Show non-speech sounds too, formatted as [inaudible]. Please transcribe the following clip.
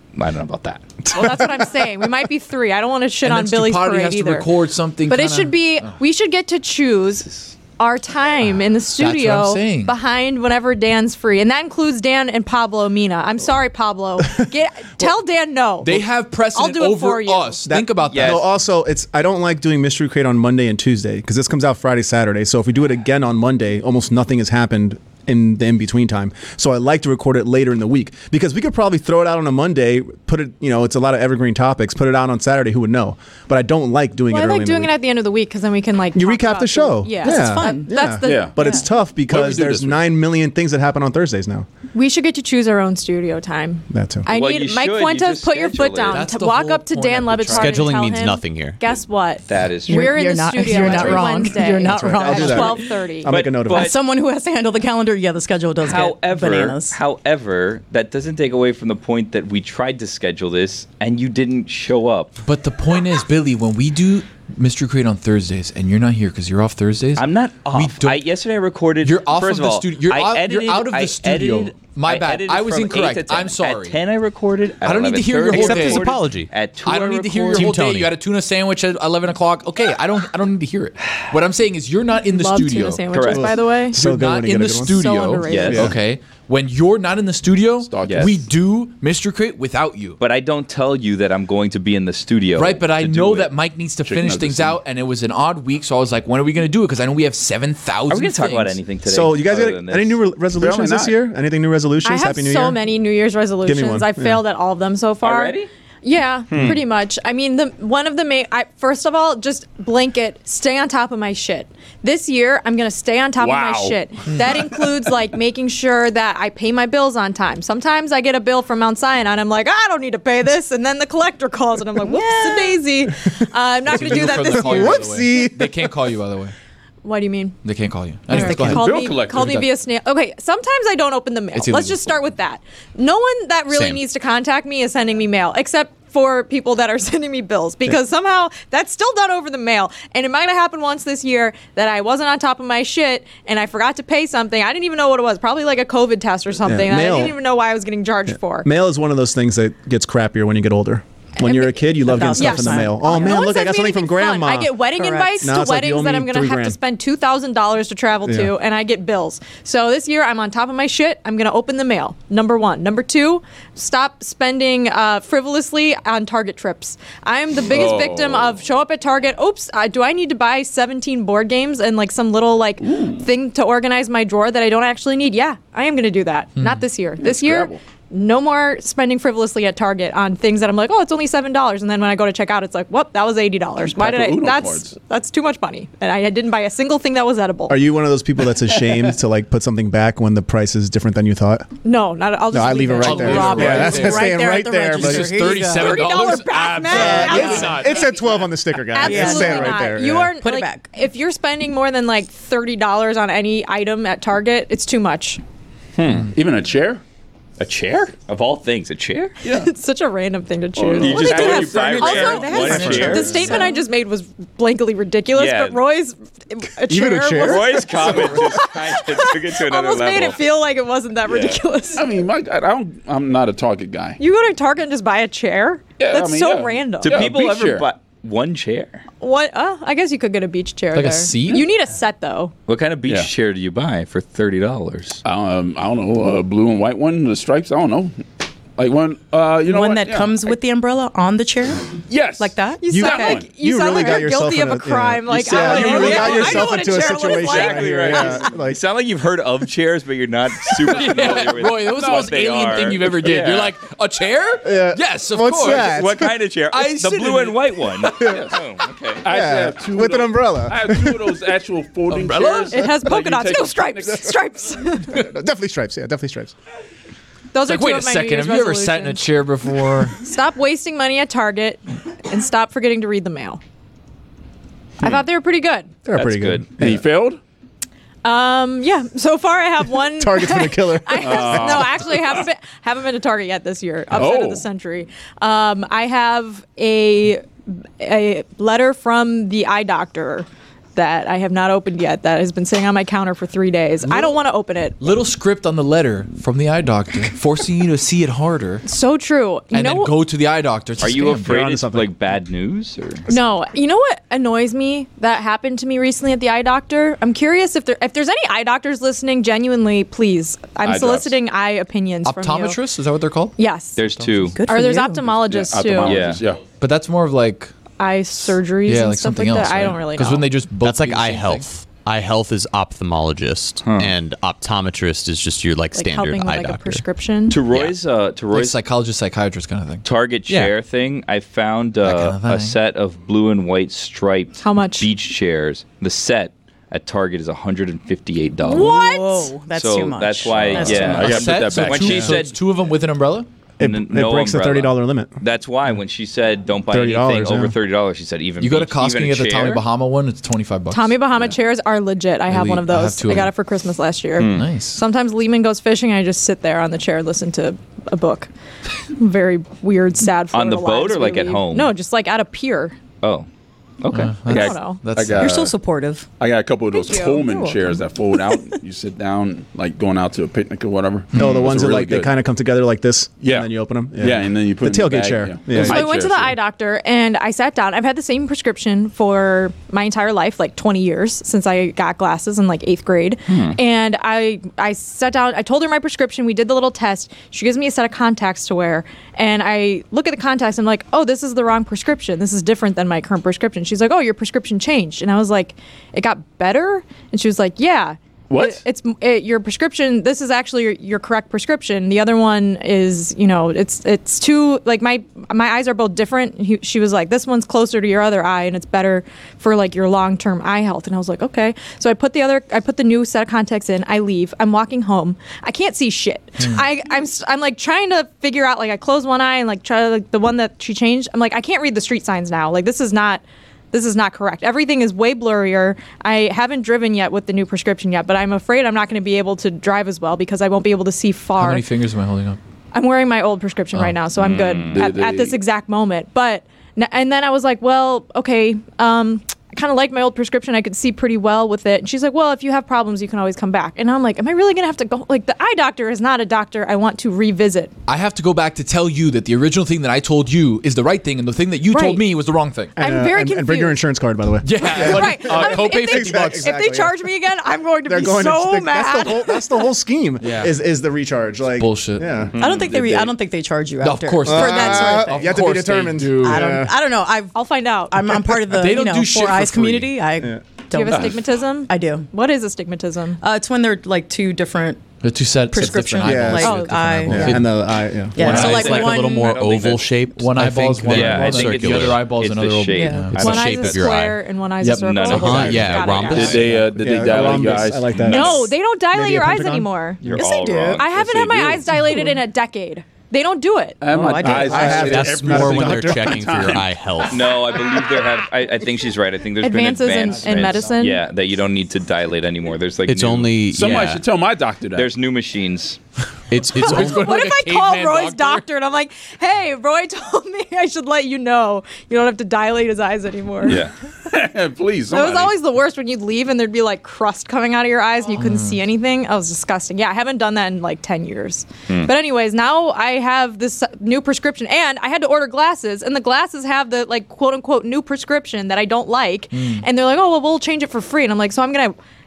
I don't know about that. Well, that's what I'm saying. We might be three. I don't want to shit And on then Billy's Stupidity parade has to either. record something but kinda- Oh. it should be. We should get to choose our time in Ah. what the I'm studio saying. behind whenever Dan's free, and that includes Dan and Pablo Mina. I'm sorry, [laughs] Pablo. Get tell Dan no. They have precedent do it over for you. us. Think about Yes. No, that. uh, also, it's I don't like doing Mystery Crate on Monday and Tuesday because this comes out Friday, Saturday. So if we do it again on Monday, almost nothing has happened in the in between time. So I like to record it later in the week because we could probably throw it out on a Monday, put it, you know, it's a lot of evergreen topics, put it out on Saturday. Who would know? But I don't like doing Well, it I early. like in the doing it week. at the end of the week because then we can like you talk recap about the show. Yeah, yeah. fun. That's the. Yeah. But it's tough because do there's this week? nine million things that happen on Thursdays now. We should get to choose our own studio time. That too. I Well, need you Mike should. You Fuentes. just put your schedule foot it. down. That's To the walk whole up to point of Dan the Levitar. trial. and Scheduling tell means him, nothing here. Guess what? That is You're- true. We're in you're the not- studio you're not every wrong. Wednesday. You're not That's right. wrong. I'll do At that. twelve thirty. I'll make a note of but- it. As someone who has to handle the calendar, yeah, the schedule does get However, bananas. however, that doesn't take away from the point that we tried to schedule this and you didn't show up. But the point is, Billy, when we do Mystery Crate on Thursdays and you're not here because you're off Thursdays, I'm not off. We don't- I, yesterday I recorded. You're off first of the all, studio- you're I out- you're edited- out of the I studio. edited- My bad. edited I was from 8 to incorrect. 10. I'm sorry. At ten I recorded. At I don't need to hear your 11:30 whole I day. recorded. Apology. At two I don't need to hear your recorded. whole Team day. Tony. You had a tuna sandwich at 11 o'clock. Okay, I don't. I don't need to hear it. What I'm saying is, you're not in the Love studio. tuna sandwiches, Correct. by the way. So you're good when not you in the get a good one. studio. So underrated. Yes. Okay. When you're not in the studio, Yes. we do Mr. Crate without you. But I don't tell you that I'm going to be in the studio. Right, but I to do know it. that Mike needs to finish nuggets things and- out, and it was an odd week, so I was like, "When are we going to do it?" Because I know we have seven thousand. Are we going to talk about anything today? uh, So you guys other got than any this? new re- resolutions this not. year? Anything new resolutions? I have Happy New so Year. many New Year's resolutions. one. I failed at all of them so far. Already? Yeah, pretty much. I mean, the one of the main. I, first of all, just blanket stay on top of my shit. This year, I'm gonna stay on top of Wow. my shit. That includes like making sure that I pay my bills on time. Sometimes I get a bill from Mount Sinai, and I'm like, I don't need to pay this, and then the collector calls, and I'm like, whoops, a daisy. Uh, I'm not gonna do that this year. Whoopsie. They can't call you, by the way. What do you mean? They can't call you. Anyway, Eric go ahead. called Bill me, collector. called me via snail. Okay, sometimes I don't open the mail. It's illegal. Let's just start with that. No one that really Same. needs to contact me is sending me mail, except for people that are [laughs] sending me bills because somehow that's still done over the mail. And it might have happened once this year that I wasn't on top of my shit and I forgot to pay something. I didn't even know what it was. Probably like a COVID test or something. that I mail- didn't even know why I was getting charged for. Mail is one of those things that gets crappier when you get older. When you're a kid, you love getting stuff in the Yes. mail. Oh No man, one look, I got sends me something from anything fun. grandma. I get wedding Correct. invites Now to it's like, you weddings owe that me I'm going to three have to grand. spend two thousand dollars to travel to, Yeah. and I get bills. So this year I'm on top of my shit. I'm going to open the mail. Number one. Number two. Stop spending uh, frivolously on Target trips. I'm the biggest Oh. victim of show up at Target. Oops, uh, do I need to buy 17 board games and like some little like thing to organize my drawer that I don't actually need? Yeah, I am going to do that. Hmm. Not this year. This year. Scrabble. No more spending frivolously at Target on things that I'm like, oh, it's only seven dollars, and then when I go to check out, it's like, whoop, that was eighty dollars. Why Pack did of I? Uno That's cards. that's too much money, and I didn't buy a single thing that was edible. Are you one of those people that's ashamed to like put something back when the price is different than you thought? no, not. I'll just No, I leave it right there. Rob yeah, right that's there. staying right, there. This is buddy. thirty-seven $30 dollars. uh, back, [laughs] man. it's, Absolutely it's at 12 on the sticker, guys. Absolutely It's staying right not. there. You yeah. are Put it like, back. If you're spending more than like thirty dollars on any item at Target, it's too much. Even a chair? A chair? Of all things, a chair? Yeah. [laughs] It's such a random thing to choose. you Well, just they do buy- have you buy furniture. Also, random one they have chair. furniture. the statement I just made was blankly ridiculous, Yeah. but Roy's a chair, Even a [laughs] chair? was- Roy's comment [laughs] just kind of took it to another almost level. made it feel like it wasn't that ridiculous. I mean, my God, I don't, I'm not a Target guy. You go to Target and just buy a chair? Yeah, That's I mean, so yeah. random. Do Yeah, a people beach ever chair. buy one chair? What? Oh, I guess you could get a beach chair. Like a there. seat? You need a set though. What kind of beach Yeah. chair do you buy for thirty dollars? Um, I don't know, a blue and white one, the stripes. I don't know, like one. Uh, you know, One what? that Yeah. comes with the umbrella on the chair. yes, like that? You, You- sound That like one. you, You sound really like got you're guilty yourself in of a a- yeah. crime. You Like sound- I don't you know. really Yeah, got I know yourself what a into a chair looks situation. like. Exactly right. Yeah, you like- sound like you've heard of chairs, but you're [laughs] not super familiar with Roy, that was the what most they alien are. thing you've ever did. Yeah. You're like a chair? Yes, of What's course. that? what kind of chair? I the sit blue and in it. white [laughs] one. Oh, okay. I actually Yeah, have two with of an those- umbrella. I have two of those actual folding Umbrella? [laughs] chairs. It has Like, polka you dots. take No a- stripes. Stripes. No, definitely stripes. Yeah, definitely stripes. Those are Like, two wait a of my New second. Year's Have you ever sat in a resolutions. chair before? Stop wasting money at Target, and stop forgetting to read the mail. I thought they were pretty good. They're That's pretty good. good. And he failed. Um, yeah. So far, [laughs] I have one. Target's been a killer. [laughs] I have, no, actually, haven't been haven't been to Target yet this year. Upset of Oh. the century. Um, I have a a letter from the eye doctor that I have not opened yet. That has been sitting on my counter for three days. I don't want to open it. Little script on the letter from the eye doctor, [laughs] forcing you to see it harder, So true. You and know, then go to the eye doctor. It's a Are you scam. afraid onto it's something. like bad news or? no. You know what annoys me that happened to me recently at the eye doctor. I'm curious if there if there's any eye doctors listening. Genuinely, please. I'm drops. soliciting eye opinions from you. Optometrist? Is that what they're called? Yes. There's two. Good or for there's you. optomologists too. Ophthalmologist, Yeah. Oh, Yeah. But that's more of like eye surgeries yeah, and like stuff something like else. that. I right? don't really know. Because when they just both That's like do the eye same thing. health. Eye health is ophthalmologist, and optometrist is just your like, like standard helping with eye like a doctor. prescription. To Roy's, uh, to Like Roy's psychologist, psychiatrist kind of thing. Target Yeah. chair thing, I found uh, kinda a thing. set of blue and white striped How much? beach chairs. The set at Target is $158. What? Whoa, that's So too much. that's why- That's yeah. too much. I A gotta put set? that So back. When two- she so said- it's two of them with an umbrella. It, And it no breaks umbrella. the $30 limit. That's why when she said don't buy $30, anything over yeah. thirty dollars, she said even You go to beach- even Costco and a get the Tommy chair? Bahama one. It's twenty five bucks. Tommy Bahama chairs are legit. I have one of Elite. I have those. two I, of got them. it for Christmas last year. Hmm. Nice. Sometimes Lehman goes fishing. and I just sit there on the chair and listen to [laughs] a book. Very weird, sad. On the Florida boat lives or, we like, at lead. home? No, just like at a pier. Oh, okay. I Okay. don't know. That's I got- You're Uh, so supportive. I got a couple of those Thank you. Coleman You're chairs that fold out. you sit down, like going out to a picnic or whatever. No, the Those ones that are really like they good. kind of come together like this. Yeah. And then you open them. Yeah, and then you put the it in the tailgate bag, chair. yeah. Yeah. So My I went to chair, the so- eye doctor and I sat down. I've had the same prescription for my entire life, like 20 years since I got glasses in like eighth grade. And I I sat down. I told her my prescription. We did the little test. She gives me a set of contacts to wear, and I look at the contacts. I'm like, oh, this is the wrong prescription. This is different than my current prescription. She's like, oh, your prescription changed. And I was like, it got better. And she was like, yeah. What? It- it's it, your prescription. This is actually your, your correct prescription. The other one is, you know, it's it's too like my my eyes are both different. He, she was like, this one's closer to your other eye, and it's better for like your long term eye health. And I was like, okay. So I put the other, I put the new set of contacts in. I leave. I'm walking home. I can't see shit. I I'm s- I'm like trying to figure out like I close one eye and like try to like the one that she changed. I'm like I can't read the street signs now. Like this is not this is not correct. Everything is way blurrier. I haven't driven yet with the new prescription yet, but I'm afraid I'm not going to be able to drive as well because I won't be able to see How far. many fingers am I holding up? I'm wearing my old prescription right now, so I'm good Mm. at, at this they- exact moment. But n- and then I was like, well, okay, um, I kind of like my old prescription. I could see pretty well with it. And she's like, well, if you have problems, you can always come back. And I'm like, am I really gonna have to go? Like the eye doctor is not a doctor I want to revisit. I have to go back to tell you that the original thing that I told you is the right thing, and the thing that you told Right. me was the wrong thing. [laughs] I'm Uh, very and, confused. and bring your insurance card, by the way. Yeah, like, Right. uh, I mean, copay if they- fifty bucks. If they charge me again, I'm going to They're be going so to, mad. That's the whole. That's the whole scheme. [laughs] Yeah. Is is the recharge like bullshit. Yeah. I don't think they. Re- I don't think they charge you Mm, Of after. course for they that sort of Uh, thing. You have to be course they determined. do. I don't. I don't know. I've, I'll find out. I'm, I'm part of the They you don't know do shit four for eyes free. community. I do you don't. have astigmatism? I do. What is astigmatism? Uh, it's when they're like two different. The two sets Prescription, of different yeah, eyeballs. like, with different eye- eyeballs. Yeah. And the Oh, I yeah. Yeah, One so eye's like, like one, a little I more don't think oval that- shaped. One I eyeball think is one, that- Yeah, I one think circular. it's- The other eyeball is it's the another oval. shape. Yeah. It's One the eye shape is a of your square eye. and one eye is Yep. a circle. No, no, Got it, uh-huh, got it, yeah, got it, rhombus. Did got it. they? Uh, did Yeah, they dilate your rhombus. eyes? I like that. No, they don't dilate Maybe your a eyes pentagon? anymore. You're Yes, they all do. wrong. I Yes, haven't they had my do. eyes dilated in a decade. They don't do it. I have Oh, my I did. eyes. I actually- have- That's Every more single when they're doctor. checking for your eye health. No, I believe there have. I, I think she's right. I think there's Advances in- been in advancements. medicine? Yeah, that you don't need to dilate anymore. There's like It's new- only Somebody yeah. should tell my doctor that. [laughs] There's new machines. It's it's only, What like if a I call caveman Roy's doctor? doctor? and I'm like, hey, Roy told [laughs] me I should let you know you don't have to dilate his eyes anymore. Yeah. please. That was somebody. always the worst when you'd leave and there'd be like crust coming out of your eyes and you couldn't see anything. I was disgusting. Yeah, I haven't done that in like 10 years. But, anyways, now I have this new prescription and I had to order glasses and the glasses have the like quote unquote new prescription that I don't like. And they're like, oh, well, we'll change it for free. And I'm like, so I'm going to